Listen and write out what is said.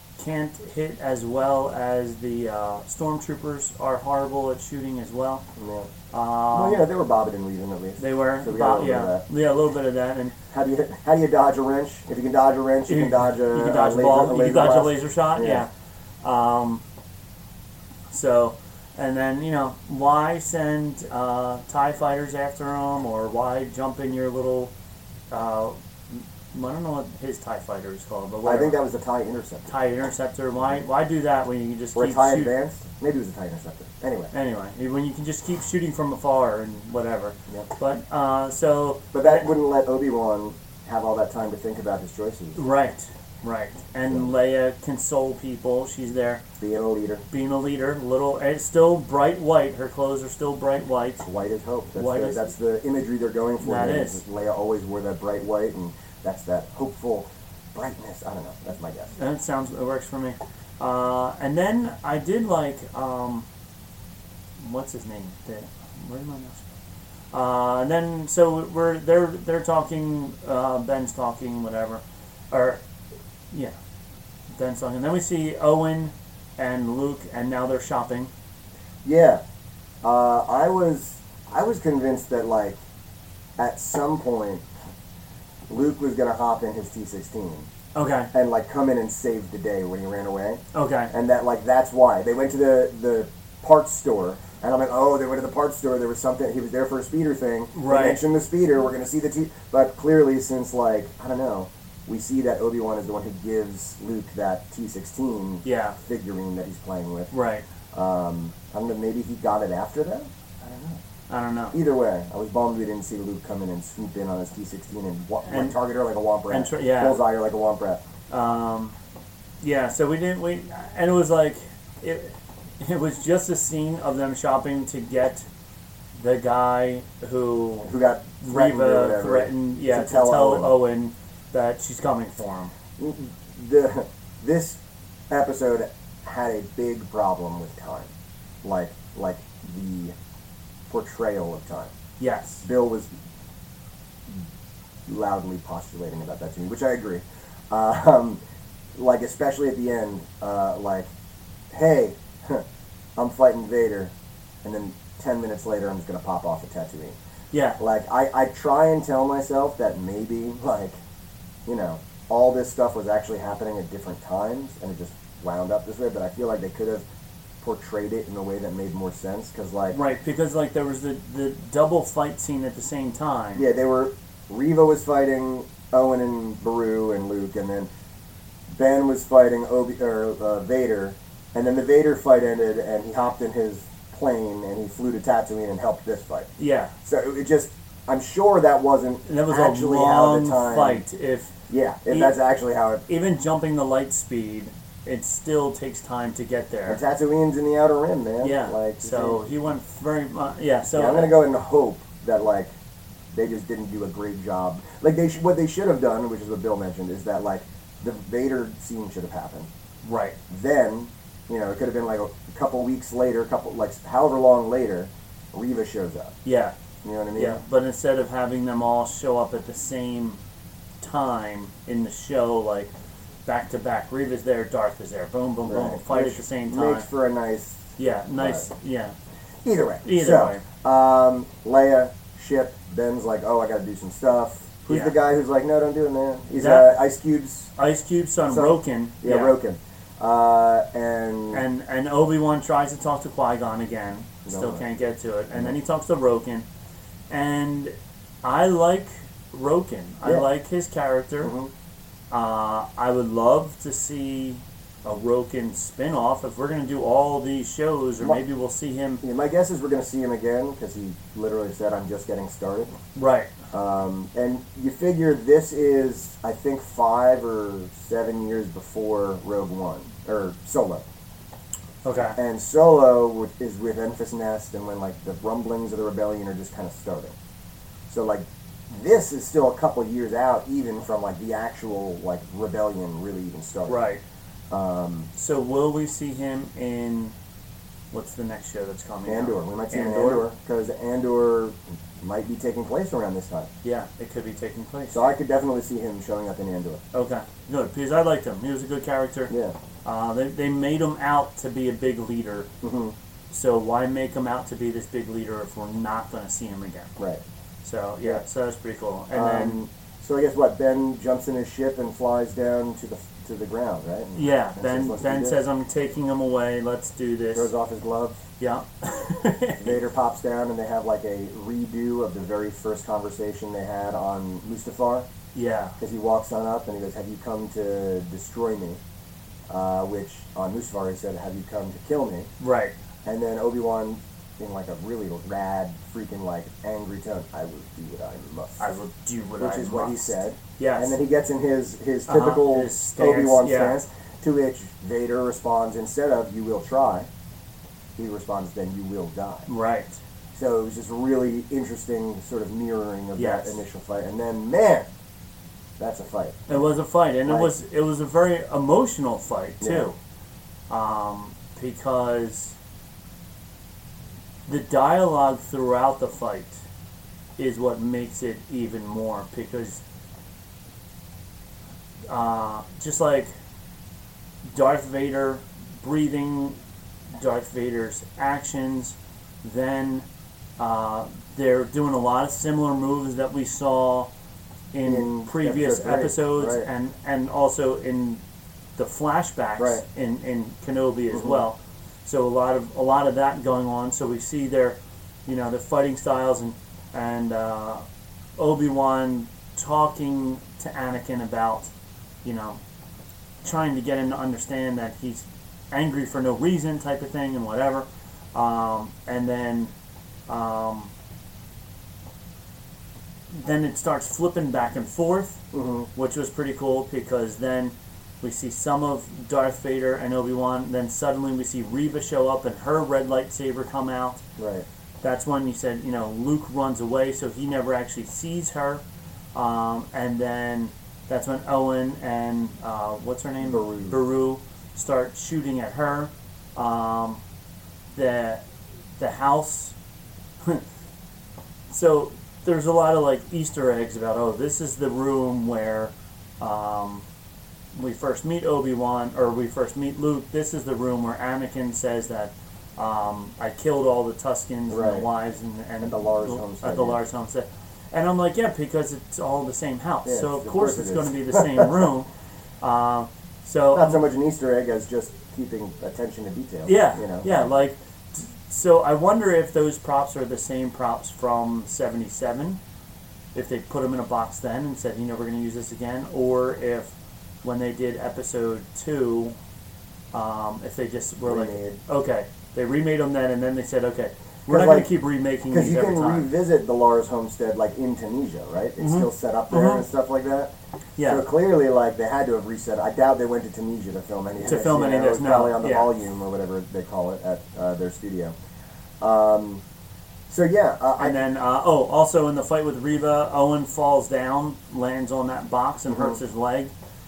can't hit as well as the uh, stormtroopers are horrible at shooting as well. Uh, yeah. well, Oh, yeah, they were bobbing and weaving at least. Um, They were, So we got a bo- little bit yeah, of yeah, a little bit of that, and How do you how do you dodge a wrench? If you can dodge a wrench, you can dodge a you can dodge a, laser, ball, you can dodge a blast. laser shot, yeah. Yeah. Um, so, and then you know why send uh, Tie fighters after him, or why jump in your little? Uh, m- I don't know what his Tie fighter is called, but I whatever. think that was a tie interceptor Tie interceptor. Why why do that when you can just or a keep tie shooting? advanced. Maybe it was a tie interceptor. Anyway, Anyway, when you can just keep shooting from afar and whatever. Yeah. But uh, so but that wouldn't let Obi Wan have all that time to think about his choices. right. Right. And Leia console people. She's there Being a leader, being a leader. Little. and It's still bright white. Her clothes are still bright white. white as hope. That's, White the, as- that's the imagery they're going for. That here, is. Leia always wore that bright white, and that's that hopeful brightness. I don't know. That's my guess. That sounds. It works for me. Uh, and then I did like. Um, what's his name? The, where did my mouse go? Uh, and then so we're they're they're talking. Uh, Ben's talking. Whatever. Or yeah, Ben's talking. then we see Owen and Luke, and now they're shopping. Yeah, uh, I was I was convinced that like at some point Luke was gonna hop in his T sixteen Okay. and like come in and save the day when he ran away, Okay. and that like that's why they went to the the parts store. And I'm like, oh, they went to the parts store. There was something. He was there for a speeder thing. They Right. mentioned the speeder. We're gonna see the T. But clearly, since like I don't know, we see that Obi Wan is the one who gives Luke that T16 Yeah. figurine that he's playing with. Right. Um, I don't know. Maybe he got it after that. I don't know. Either way, I was bummed we didn't see Luke come in and swoop in on his T16 and, wa- And- and target her like a womp rat. and tr- yeah. Bullseye her like a womp rat. Yeah, so we didn't we, and it was like it, it was just a scene of them shopping to get the guy who Who got threatened or Reva whatever. threatened, yeah, to, tell, Owen. that she's coming for him. The, this episode had a big problem with time. Like, like the portrayal of time. Yes, Bill was loudly postulating about that to me, which I agree. Um, like, especially at the end, uh, like, hey, I'm fighting Vader, and then 10 minutes later, I'm just going to pop off a Tatooine. yeah, Like, I, I try and tell myself that maybe, like, you know, all this stuff was actually happening at different times, and it just wound up this way, but I feel like they could have portrayed it in a way that made more sense, because, like, right. Because like there was the the double fight scene at the same time. Yeah, they were. Reva was fighting Owen and Baru and Luke, and then Ben was fighting Obi or uh, Vader, and then the Vader fight ended, and he hopped in his plane and he flew to Tatooine and helped this fight. yeah. So it- it just, I'm sure that wasn't And that was actually a how long the time. fight. If Yeah, if He- that's actually how it. even jumping the light speed, it still takes time to get there. And Tatooine's in the Outer Rim, man. Yeah. Like so he went very much. Yeah. So Yeah, I'm gonna go ahead and hope that like they just didn't do a great job. Like they sh- what they should have done, which is what Bill mentioned, is that like the Vader scene should have happened. right. Then you know it could have been like a couple weeks later, couple like however long later, Reva shows up. Yeah. You know what I mean? Yeah, but instead of having them all show up at the same time in the show, like back to back, Reva's there, Darth is there, boom, boom, boom, Right. fight Which at the same time. Makes for a nice yeah, nice. Yeah, either way. Either so, way. um, Leia ship Ben's like, oh, I got to do some stuff. Who's Yeah. the guy who's like, no, don't do it, man? He's That- uh, Ice Cube's, Ice Cube's son So- Roken. yeah, Roken. Uh, and And and Obi Wan tries to talk to Qui Gon again, still No. can't get to it, and then he talks to Roken, and I like Roken. I Yeah. Mm-hmm. like his character. Uh, I would love to see a Roken spin-off if we're going to do all these shows, or Well- maybe we'll see him. Yeah, my guess is we're going to see him again because he literally said, "I'm just getting started." Right. Um, and you figure this is, I think, five or seven years before Rogue One or Solo, Okay. and Solo with- is with Emphas Nest, and when like the rumblings of the rebellion are just kind of starting. So like, this is still a couple years out, even from like the actual like rebellion really even starting. Right. Um, so will we see him in what's the next show that's coming? out? Andor, we might see him in Andor? Andor because Andor might be taking place around this time. Yeah, it could be taking place. So I could definitely see him showing up in Andor. Okay, good because I liked him. He was a good character. Yeah. Uh, they, they made him out to be a big leader. Mm-hmm. So why make him out to be this big leader if we're not going to see him again? Right. So yeah, so that's pretty cool. And then Um, so I guess what Ben jumps in his ship and flies down to the to the ground, right? And- yeah, and Ben says, "Let's Ben do this." says I'm taking him away. Let's do throws this. off his glove. Yeah, Vader pops down and they have like a redo of the very first conversation they had on Mustafar yeah, because he walks on up and he goes, "Have you come to destroy me?" Uh, which on Mustafar he said, "Have you come to kill me?" right. And then Obi Wan in like a really rad, freaking like angry tone. I will do what I must. I will do what which I is what he must. said. Yes. And then he gets in his his Uh-huh, typical his stance, Obi Wan yeah. stance, to which Vader responds instead of "You will try," he responds, "Then you will die." Right. So it was just really interesting sort of mirroring of Yes. that initial fight. And then, man, that's a fight. It was a fight, and Right. it was it was a very emotional fight Yeah. too, um, because the dialogue throughout the fight is what makes it even more because uh, just like Darth Vader breathing, Darth Vader's actions, then uh, they're doing a lot of similar moves that we saw in, In previous episode three, episodes right. and and also in the flashbacks Right. in, in Kenobi as well. So a lot of a lot of that going on. So we see their you know their fighting styles and and uh, Obi Wan talking to Anakin about you know trying to get him to understand that he's angry for no reason type of thing and whatever. Um, and then um, then it starts flipping back and forth, which was pretty cool because then we see some of Darth Vader and Obi Wan. Then suddenly we see Reva show up and her red lightsaber come out. Right. That's when you said you know Luke runs away, so he never actually sees her. Um, and then that's when Owen and uh, what's her name Beru. Beru start shooting at her. Um, the the house so there's a lot of like Easter eggs about oh this is the room where um, we first meet Obi Wan or we first meet Luke. This is the room where Anakin says that um, I killed all the Tuskins and Right. the wives and, and At the Lars at homestead, the yeah. Lars homestead. And I'm like, yeah, because it's all the same house. Yeah, so of of course course it's it going to is. be the same room. Um, so Not so much an Easter egg as just keeping attention to detail. yeah, You know? yeah, like t- so. I wonder if those props are the same props from '77. If they put them in a box then and said, you know, we're going to use this again, or if when they did episode two, um, if they just were Remade. like, okay, they remade them then, and then they said, okay, we're not 'Cause, going like, to keep remaking Because these you every can time. Mm-hmm. revisit the Lars homestead like in Tunisia, right? It's still set up there and stuff like that. Yeah. So clearly, like they had to have reset. it. I doubt they went to Tunisia to film any. Of To this, film you any of know? this, It was no, Probably on the yeah. volume or whatever they call it at uh, their studio. Um, so yeah, uh, I and then, uh, oh, also in the fight with Reva, Owen falls down, lands on that box, Mm-hmm. and hurts his leg,